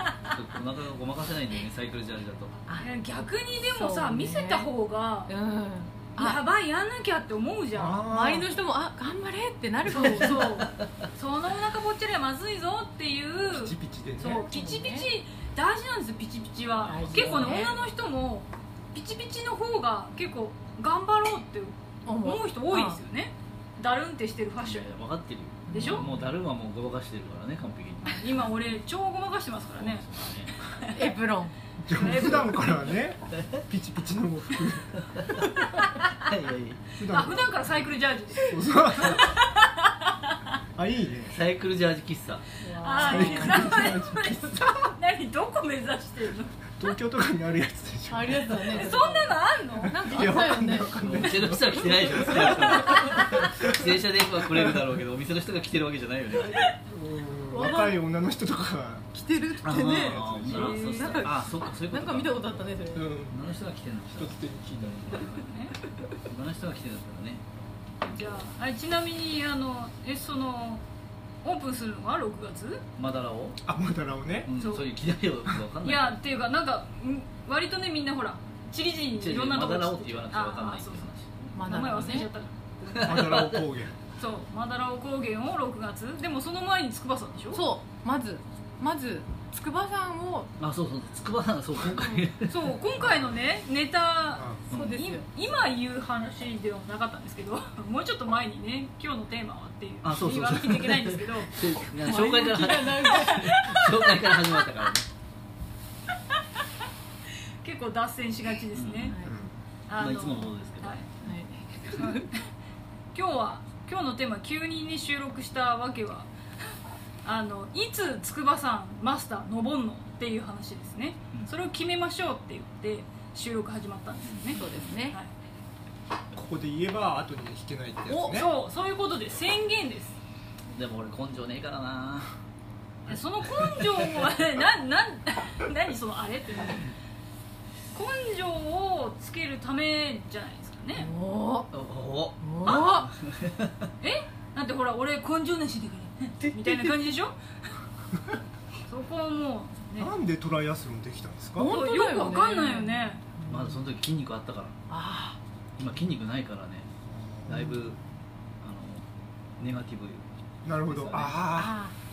ちょっとお腹がごまかせないんだよねサイクルジャージだと逆にでもさ、そうね見せた方がうんやあばいやんなきゃって思うじゃんあー周りの人もあ頑張れってなるそかもうしれないそうそのお腹ぽっちゃりはまずいぞっていうピチピチでねそうピチピチ大事なんですよピチピチは大事結構ねね女の人もピチピチの方が結構頑張ろうって思う人多いですよねだるんってしてるファッション分かってるよでしょもうだるまもうごまかしてるからね完璧に 今俺超ごまかしてますからねエプロンじゃあ普段からねピチピチの服はいはい普あ普段からサイクルジャージですそうそう あいいねサイクルジャージ喫茶ああいいなそれそれ何どこ目指してるの東京とかにあるやつでしょありがとうねそんなのあんのなんかあったよねお店の人は来てないでしょ少なくとも自転車では来れるだろうけどお店の人が来てるわけじゃないよねうん若い女の人とか着てるってねあねーそうそうそうあそうかそういうこなとんか見たことあったねそれ女うん一の人が来てるんだつ手に聞いた女の人が来てるんだからねじゃああちなみにあのえそのオープンするのが6月マダラをあモダラをねうんそうそういう機材を分かんないいやっていうかなんかん割とねみんなほらチリジ違うリい違うろんなとこマダラを散って言わなくて分かんないっていうああまそう名前忘れちゃねったからマダラを高原そうマダラオ高原を6月でもその前に筑波山でしょそうまずまず筑波山を話あそうそう筑波山そう今回そう今回のねネタうそうですいよ今言う話ではなかったんですけど もうちょっと前にね今日のテーマはっていうあそうそう言わなきゃいけないんですけど 紹介から始ま紹介から始まったからね結構脱線しがちですね、んまあいつものことですけどはいはい今日は今日のテーマ急にね収録したわけは あのいつ筑波山マスター登んのっていう話ですね、うんそれを決めましょうって言って収録始まったんですよね、そうですねはいここで言えば後に引けないってやつおねそうそういうことで宣言ですでも俺根性ねえからなその根性を なな何そのあれって何根性をつけるためじゃないですかねおおおおあえだってほら俺根性なしだからみたいな感じでしょ そこはもうねなんでトライアスロンできたんですかお本当よくわかんないよねまだその時筋肉あったからあ今筋肉ないからねだいぶあのネガティブなるほどあああ